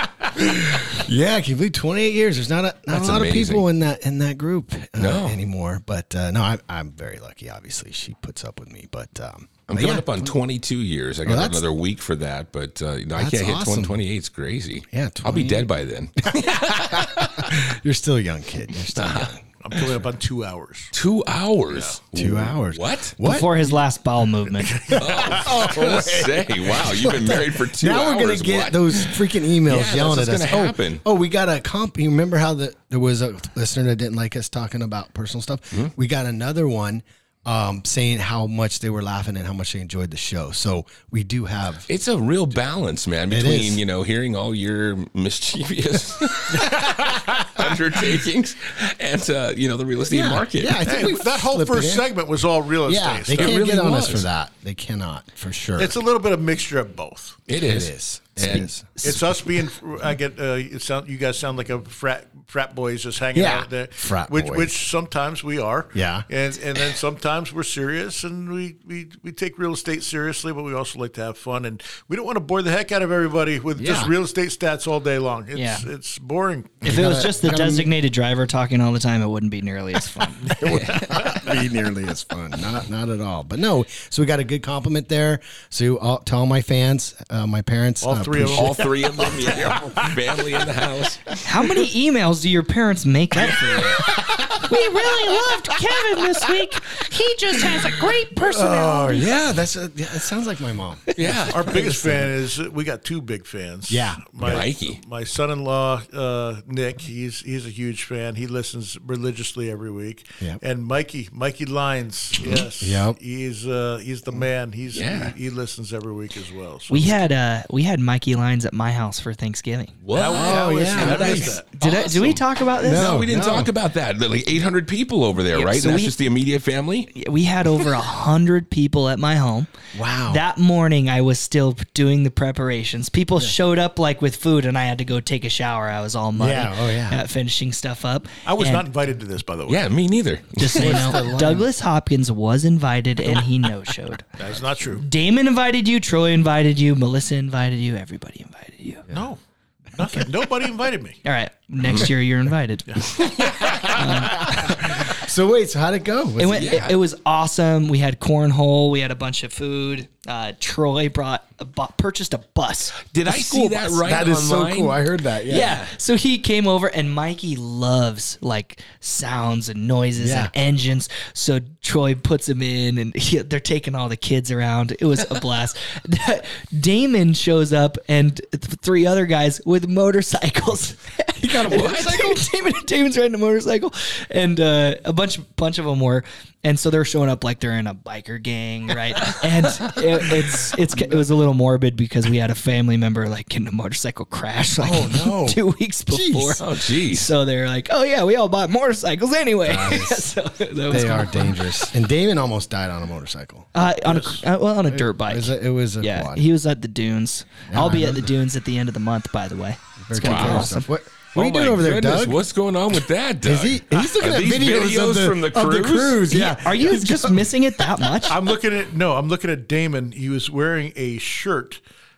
Yeah, can you believe 28 years? There's not a not That's a lot of amazing. people in that in that group uh, No. anymore. But uh, no, I, I'm very lucky. Obviously, she puts up with me. But um, I'm but coming yeah. up on 22 years. I got Well, that's- another week for that, but uh, you know, I That's can't hit awesome. 28. It's crazy. Yeah, I'll be 28. dead by then. You're still a young kid. You're still young. I'm coming up on two hours. Two hours. Two hours. What? What? Before his last bowel movement. I was gonna say, wow, you've been married for two now hours. we're gonna get What? those freaking emails Yeah, yelling that's at what's us. gonna Oh, happen. Oh, we got a comp. You remember how the, there was a listener that didn't like us talking about personal stuff? Mm-hmm. We got another one um, saying how much they were laughing and how much they enjoyed the show. So we do have. It's a real balance, man, It between is. you know hearing all your mischievous undertakings and uh, you know the real estate market. Yeah, I think Hey, we that whole flip it first in. segment was all real estate. Yeah, they stuff. can't really get on was. us for that. They cannot for sure. It's a little bit of mixture of both. it it is. is. It And is. It's us being. I get. Uh, it sound. You guys sound like a frat frat boys just hanging Yeah, out there. frat which, boys. Which sometimes we are. Yeah. And and then sometimes we're serious and we, we we take real estate seriously, but we also like to have fun and we don't want to bore the heck out of everybody with just Yeah. real estate stats all day long. It's Yeah. it's boring. If it was just the gotta- designated driver talking all the time, it wouldn't be nearly as fun. be nearly as fun. Not not at all. But no, so we got a good compliment there. So all, to all my fans, uh, my parents, All uh, three of them. All three of them, yeah, your whole family in the house. How many emails do your parents make up for you? we really loved Kevin this week. He just has a great personality. Yeah, that's a, yeah, it sounds like my mom. Yeah, Our biggest fan is uh, we got two big fans. Yeah. my Mikey. my son-in-law uh, Nick. He's he's a huge fan. He listens religiously every week. Yep. And Mikey, Mikey Lines. Yes. Yep. He's uh, he's the man. He's Yeah. he, he listens every week as well. So We had uh, we had Mikey Lines at my house for Thanksgiving. Wow. Wow, oh, yeah, listen, I nice. missed that. Did I, did we talk about this? No, No, we didn't no. talk about that. Like 800 people over there, right? so and that's we- just the immediate family. We had over a hundred people at my home. Wow. That morning, I was still doing the preparations. People showed up like with food, and I had to go take a shower. I was all muddy. Yeah, oh, yeah. uh, finishing stuff up. I was And- not invited to this, by the way. Yeah, me neither. Just so you know, Douglas Hopkins was invited and he no showed. That's not true. Damon invited you, Troy invited you, Melissa invited you, everybody invited you. No, nothing. Nobody invited me. All right, next year you're invited. So wait, so how'd it go? Was It, went, it, it was awesome. We had cornhole. We had a bunch of food. Uh, Troy brought a bu- purchased a bus. Did I I see that right that is online? so cool. I heard that. Yeah. Yeah. So he came over, and Mikey loves like sounds and noises and Yeah. engines. So Troy puts him in, and he, they're taking all the kids around. It was a blast. Damon shows up, and th- three other guys with motorcycles. He got a motorcycle. Damon, Damon's riding a motorcycle, and uh, a bunch bunch of them were. And so they're showing up like they're in a biker gang, right? and it, it's it's it was a little morbid because we had a family member like in a motorcycle crash like Oh, no. two weeks before. Oh, jeez. So they're like, "Oh yeah, we all bought motorcycles anyway." so that was They cool. are dangerous. And Damon almost died on a motorcycle. uh, on a uh, well on a dirt It bike. was a, it was a yeah, quad. he was at the dunes. I'll be I at the dunes at the end of the month, by the way. It's gonna be Wow. awesome. What, what are Oh you doing my over there, goodness, Doug? What's going on with that, Doug? Is he? He's looking Are at these videos, of the, from the of cruise. Yeah. Are you just missing it that much? I'm looking at no. I'm looking at Damon. He was wearing a shirt